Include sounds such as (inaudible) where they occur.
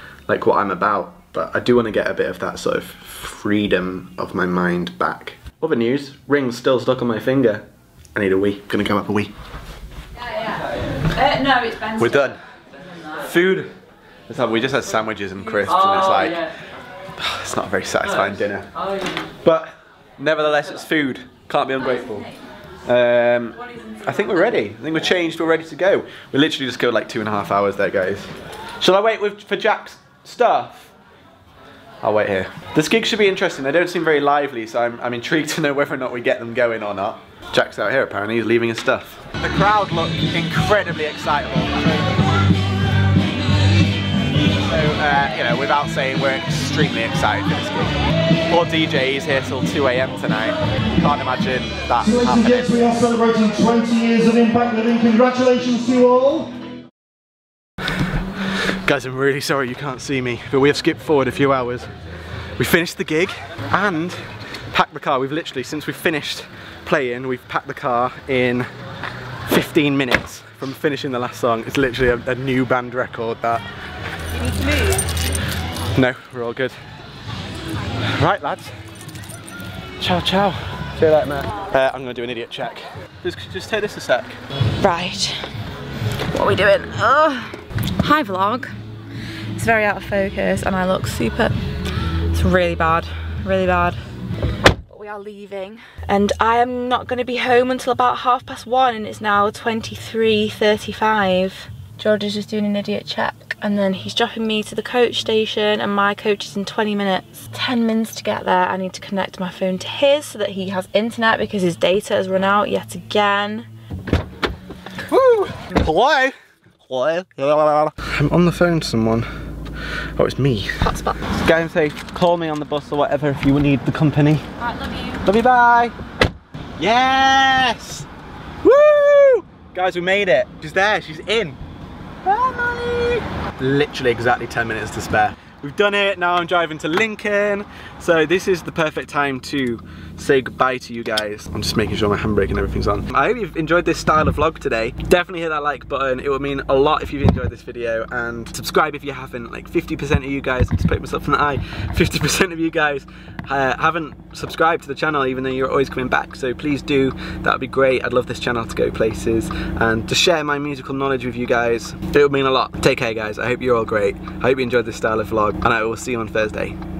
like what I'm about. But I do want to get a bit of that sort of freedom of my mind back. Other news, ring's still stuck on my finger. I need a wee. Gonna come up a wee. Yeah, Uh, no, it's Ben's. We're done. Food. It's like we just had sandwiches and crisps, and it's like (sighs) it's not a very satisfying dinner. But nevertheless, it's food. Can't be ungrateful. Um, I think we're ready. I think we're changed. We're ready to go. We literally just go like two and a half hours there, guys. Shall I wait with, for Jack's stuff? I'll wait here. This gig should be interesting. They don't seem very lively, so I'm, I'm intrigued to know whether or not we get them going or not. Jack's out here apparently. He's leaving his stuff. The crowd look incredibly excitable. So, uh, you know, without saying, we're extremely excited for this gig. Poor DJ is here till 2 a.m. tonight. Can't imagine that Ladies and gents, happening. we are celebrating 20 years of Impact Living. Congratulations to you all. Guys, I'm really sorry you can't see me, but we have skipped forward a few hours. We finished the gig and packed the car. We've literally, since we finished playing, we've packed the car in 15 minutes from finishing the last song. It's literally a, a new band record that. You need to move. No, we're all good. Right, lads. Ciao, ciao. See you later, mate. Uh, I'm gonna do an idiot check. Just, just take this a sec. Right. What are we doing? Oh. Hi vlog. It's very out of focus and I look super. It's really bad. Really bad. But we are leaving and I am not going to be home until about half past one and it's now 23.35. George is just doing an idiot check and then he's dropping me to the coach station and my coach is in 20 minutes. 10 minutes to get there. I need to connect my phone to his so that he has internet because his data has run out yet again. Woo! Hello? Hello? I'm on the phone to someone. Oh, it's me. Hotspot. Go and say, call me on the bus or whatever if you need the company. Alright, love you. Love you, bye. Yes! Woo! Guys, we made it. She's there, she's in. Bye, Molly. Literally exactly 10 minutes to spare. We've done it, now I'm driving to Lincoln. So this is the perfect time to say goodbye to you guys. I'm just making sure my handbrake and everything's on. I hope you've enjoyed this style of vlog today. Definitely hit that like button. It would mean a lot if you've enjoyed this video and subscribe if you haven't. Like 50% of you guys, just put myself in the eye, 50% of you guys uh, haven't subscribed to the channel even though you're always coming back. So please do, that would be great. I'd love this channel to go places and to share my musical knowledge with you guys. It would mean a lot. Take care guys, I hope you're all great. I hope you enjoyed this style of vlog and I will see you on Thursday.